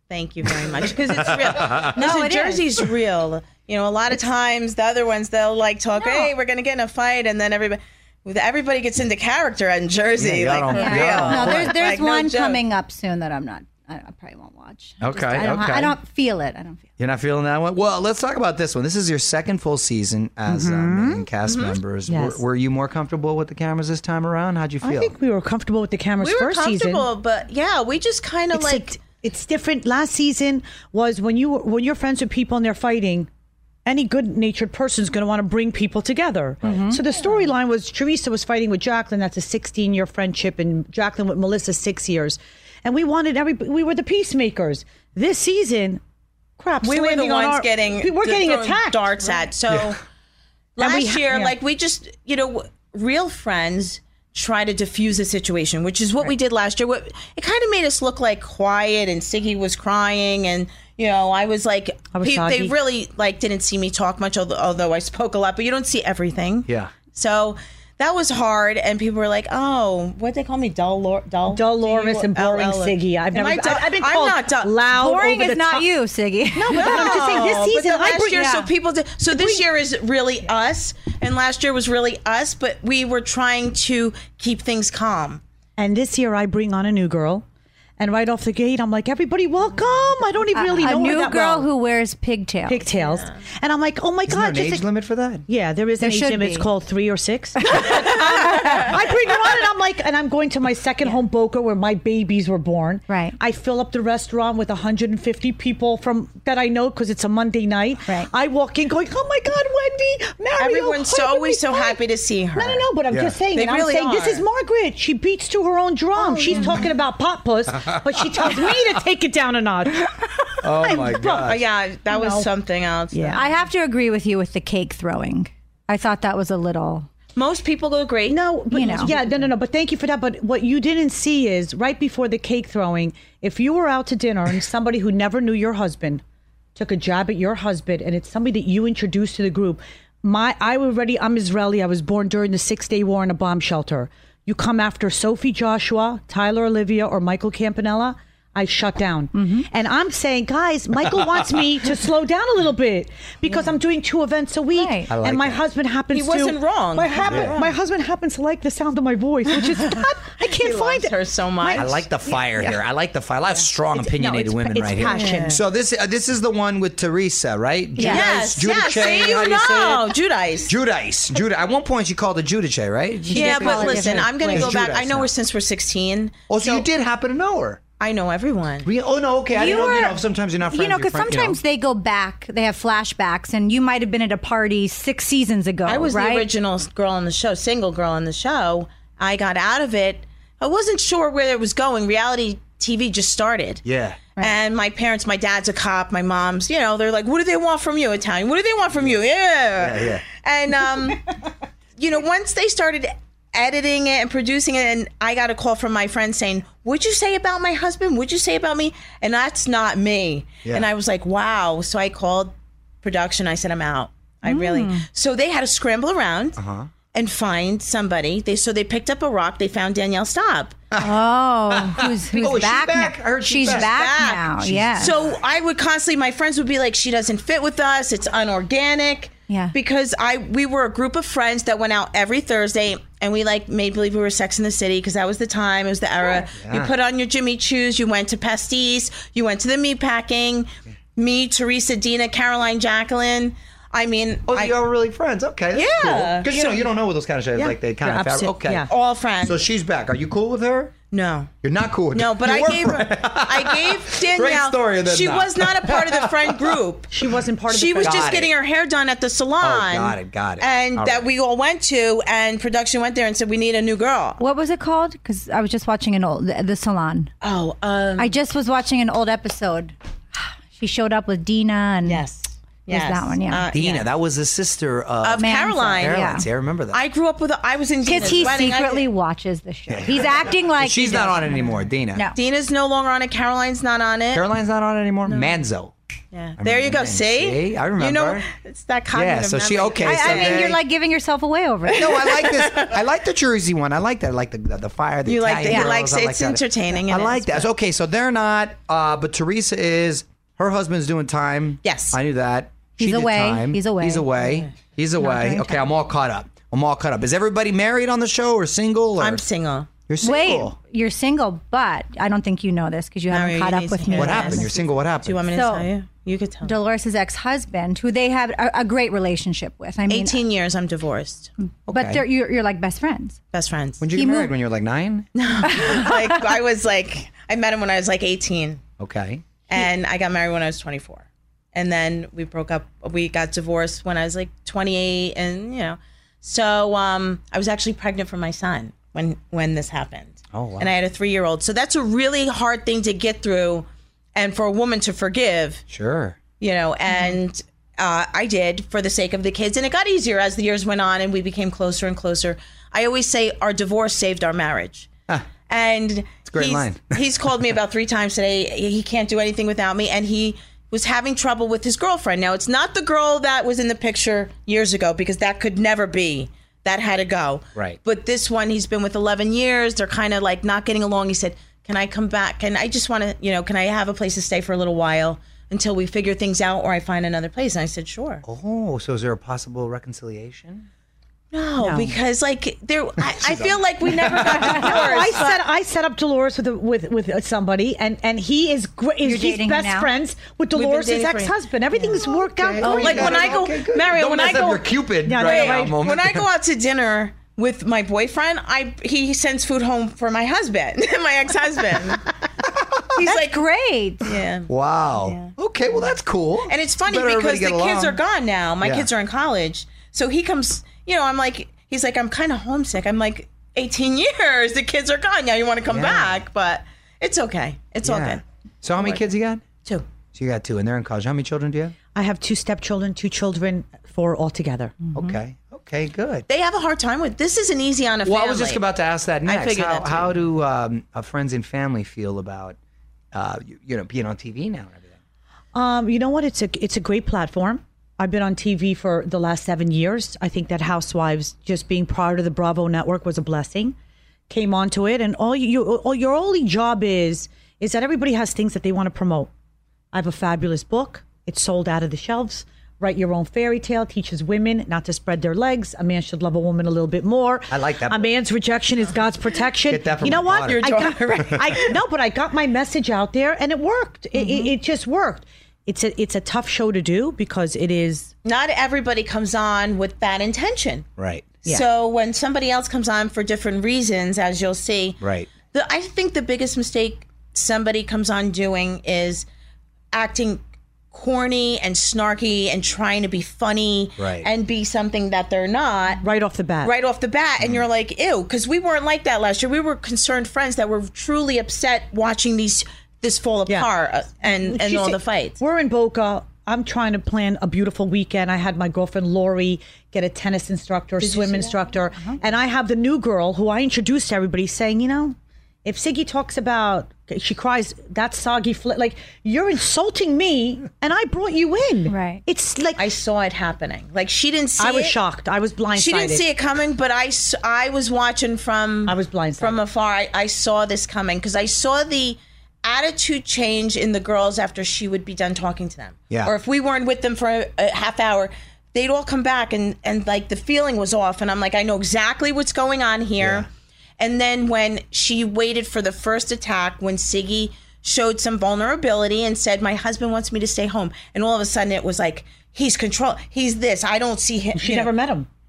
Thank you very much because it's real. Listen, it is. Jersey's real. You know, a lot of times the other ones they'll like talk, No. hey, we're gonna get in a fight, and then everybody, everybody gets into character in Jersey. Yeah, y'all like, don't- for real. y'all No, Oh, there's Like, there's no one joke. coming up soon that I'm not. I, I probably won't watch. I Okay, I don't, okay. I don't feel it. I don't feel. You're not feeling that one? Well, let's talk about this one. This is your second full season as um, main cast members. Mm-hmm. Yes. Were, were you more comfortable with the cameras this time around? How'd you feel? I think we were comfortable with the cameras We were first season. comfortable, but yeah, we just kind of It's like. like it's different. Last season was when you when you're friends with people and they're fighting. Any good-natured person's going to want to bring people together. So the storyline was Teresa was fighting with Jacqueline. That's a 16-year friendship, and Jacqueline with Melissa six years. And we wanted every we were the peacemakers. This season, crap. we still were the ending on ones our- getting we were th- getting thrown attacked. darts at. So And last we ha- year, yeah. like we just you know w- real friends try to diffuse the situation, which is what we did last year. What it kind of made us look like quiet, and Siggy was crying, and you know I was like was pe- they soggy. really like didn't see me talk much, although, although I spoke a lot, but you don't see everything. Yeah. So. That was hard, and people were like, "Oh, what they call me, dull, Lor- dull, Dolores and boring DULL. Siggy. I've Am never. I dull? I've been I'm called not dull. loud. Boring over is the not top. you, Siggy. No, But I'm just saying, Oh, this season, but the I last bring, year, yeah. so people did. So this year is really us, and last year was really us. But we were trying to keep things calm. And this year, I bring on a new girl. And right off the gate, I'm like, everybody, welcome. I don't even really a know her new that girl well. who wears pigtails. pigtails. And I'm like, oh my Isn't there God. an just age a- limit for that? yeah, there is an There age should limit. be. It's called three or six. I bring her on and I'm like, and I'm going to my second home, Boca, where my babies were born. Right. I fill up the restaurant with 150 people from that I know because it's a Monday night. Right. I walk in going, oh my God, Wendy, Mario. Everyone's so hi, always so Wendy, hi." happy to see her. No, no, no. But I'm Yeah. just saying. They and I'm really saying this are. is Margaret. She beats to her own drum. She's talking about pot puss, but she tells me to take it down a notch. Oh, my Oh God. yeah, that was something else. Yeah. I have to agree with you with the cake throwing. I thought that was a little. most people agree. No, but You know. yeah, no, no, no. But thank you for that. But what you didn't see is right before the cake throwing, if you were out to dinner and somebody who never knew your husband took a jab at your husband, and it's somebody that you introduced to the group. My, I already, I'm Israeli. I was born during the Six Day War in a bomb shelter. You come after Sophie Joshua, Tyler Olivia, or Michael Campanella. I shut down. And I'm saying, guys, Michael wants me to slow down a little bit because I'm doing two events a week. Right. I like and my that. husband happens He wasn't to- wrong. My, He hap- wasn't wrong. my husband happens to like the sound of my voice, which is not, I can't He find loves it. her so much. I like the fire here. I like the fire. I have strong, It's- no, opinionated it's- women it's right here. passion. So this uh, this is the one with Teresa, right? Yes, Judice, Judice, yes, see, how you do you know, say it? Judice. Judice, Judah. At one point, you called her Judice, right? yeah, but listen, I'm going to It's go back. Judice I know now. her since we're 16. Oh, so, So- you did happen to know her? I know everyone. Re- oh no, okay. I didn't know, you know. Sometimes you're not friends. You know, with your because friend, sometimes you know. they go back, they have flashbacks, and you might have been at a party six seasons ago. I was right? the original girl on the show, single girl on the show. I got out of it. I wasn't sure where it was going. Reality TV just started. Yeah. And my parents, my dad's a cop, my mom's, you know, they're like, what do they want from you, Italian? What do they want from you? Yeah. Yeah, yeah. And, um, you know, once they started editing it and producing it, and I got a call from my friend saying, would you say about my husband? Would you say about me? And that's not me. Yeah. And I was like, wow. So I called production. I said, I'm out. I really. So they had to scramble around. And find somebody. They so they picked up a rock. They found Danielle Staub. Oh, who's who's Oh, is she back, back? now? I heard she's she's back. back, Back. now. yeah. So I would constantly, my friends would be like, "She doesn't fit with us. It's unorganic." Yeah. Because I, we were a group of friends that went out every Thursday, and we like made believe we were Sex in the City because that was the time. It was the era. You put on your Jimmy Choo's. You went to Pastis. You went to the meat packing. Me, Teresa, Dina, Caroline, Jacqueline. I mean, Oh, I- you're really friends. Okay. That's Yeah. Because you know you don't know with those kind of shows. Like they kind They're of fab- opposite, okay. yeah. all friends. So she's back. Are you cool with her? no. You're not cool with No, her. but You I were gave her, friends. I gave Danielle. story, and then she not. was not a part of the friend group. She wasn't part of the she was friend- just Got it. getting her hair done at the salon. Oh, got it, got it. And All that right. we all went to, and production went there and said, "We need a new girl." what was it called? Because I was just watching an old the, the salon. Oh, um, I just was watching an old episode. She showed up with Dina and yes, There's yes, that one, yeah. Dina, that was the sister of, of Manson, Caroline. yeah. Caroline. See, I remember that. I grew up with. a- I was in because Dina's he wedding. I- secretly watches the show. He's acting like She's not on it anymore. Dina. No. Dina's no longer on it. Caroline's not on it. Caroline's not on it anymore. Manzo. yeah. There you go. that. See? See? I You know, remember. it's that Yeah. cognitive So she memory. okay. I, so I mean, they- you're like giving yourself away over it. No, I like this. I like the Jersey one. I like that. I like the the, the fire. The You like Italian that. You girls. like- I it's entertaining, I it like is, that. but- Okay, so they're not. Uh, but Teresa is. Her husband's doing time. Yes. I knew that. He's did away. time. He's away. He's away. He's away. Okay, I'm all caught up. I'm all caught up. Is everybody married on the show or single? Or? I'm single. You're Wait, single. you're single, but I don't think you know this because you haven't you caught need up to with hear me. What Yes. happened? You're single. What happened? Do you want me to So- tell you? You could tell. Dolores' ex-husband, who they have a, a great relationship with. I mean, 18 years. I'm divorced. but they're, you're, you're like best friends. Best friends. When did you he get married? moved- When you were like nine? like I was like, I met him when I was like 18. Okay. and I got married when I was 24. And then we broke up. We got divorced when I was like 28, and you know, so um, I was actually pregnant for my son when when this happened. Oh wow! And I had a three year old, so that's a really hard thing to get through, and for a woman to forgive, Sure. you know. And uh, I did for the sake of the kids, and it got easier as the years went on, and we became closer and closer. I always say our divorce saved our marriage. And it's great he's, line. he's called me about three times today. He can't do anything without me, and he was having trouble with his girlfriend. Now it's not the girl that was in the picture years ago because that could never be. That had to go. Right. But this one, he's been with 11 years. They're kind of like not getting along. He said, "Can I come back? Can I just want to, you know, can I have a place to stay for a little while until we figure things out, or I find another place?" And I said, "Sure." Oh, so is there a possible reconciliation? No, because like there, I, I feel like we never got divorced. I set I set up Dolores with a, with with uh, somebody, and and he is great. He's dating him best now? friends with been Dolores' dating for- ex husband. Everything's worked out. Oh, great. like when I go, Mario, Don't when mess I go, up your Cupid Yeah, right right. now, Wait, moment. when I go out to dinner with my boyfriend, I he sends food home for my husband, my ex husband. He's like, Great. yeah. Wow. Okay, well that's cool. And it's funny Better everybody because the get kids along. are gone now. My Yeah. kids are in college, so he comes. You know, I'm like, he's like, I'm kind of homesick. I'm like, 18 years. The kids are gone now. You want to come Yeah. back, but it's okay. It's all Yeah. good. So how many kids you got? Two. So you got two, and they're in college. How many children do you have? I have two stepchildren, two children, four altogether. Okay. Okay. Good. Mm-hmm. They have a hard time with this. Isn't easy on a Well, family. I was just about to ask that next. figured how that too. how do um, uh, friends and family feel about uh, you, you know being on TV now and everything? Um, you know what? It's a it's a great platform. I've been on TV for the last seven years. I think that Housewives just being part of the Bravo network was a blessing. Came onto it, and all you, you all your only job is is that everybody has things that they want to promote. I have a fabulous book. It's sold out of the shelves. Write Your Own Fairy Tale teaches women not to spread their legs. A man should love a woman a little bit more. I like that A book. man's rejection is God's protection. Get that from you know my what? daughter. Your I got, I, no, but I got my message out there and it worked. It, Mm-hmm. it, it just worked. It's a it's a tough show to do because it is Not everybody comes on with that intention. Right. So when somebody else comes on for different reasons, as you'll see, Right. The, I think the biggest mistake somebody comes on doing is acting corny and snarky and trying to be funny Right. and be something that they're not right Mm-hmm. off the bat. right off the bat and you're like ew because we weren't like that last year we were concerned friends that were truly upset watching these this fall Yeah. apart uh, and and She all said, the fights We're in Boca. I'm trying to plan a beautiful weekend. I had my girlfriend Lori get a tennis instructor, swim instructor, Uh-huh. and I have the new girl who I introduced to everybody saying, you know, if Siggy talks about she cries that's soggy fl-, like you're insulting me and I brought you in. Right. It's like i I, saw it happening like she didn't see was it. shocked. I was blindsided. she didn't see it coming but i s- I was watching from I was blindsided. from afar i, I saw this coming because i saw the attitude change in the girls after she would be done talking to them Yeah. or if we weren't with them for a, a half hour they'd all come back and and like the feeling was off and i'm like i know exactly what's going on here and then when she waited for the first attack when siggy showed some vulnerability and said my husband wants me to stay home and all of a sudden it was like he's control he's this i don't see him She you know. never met him.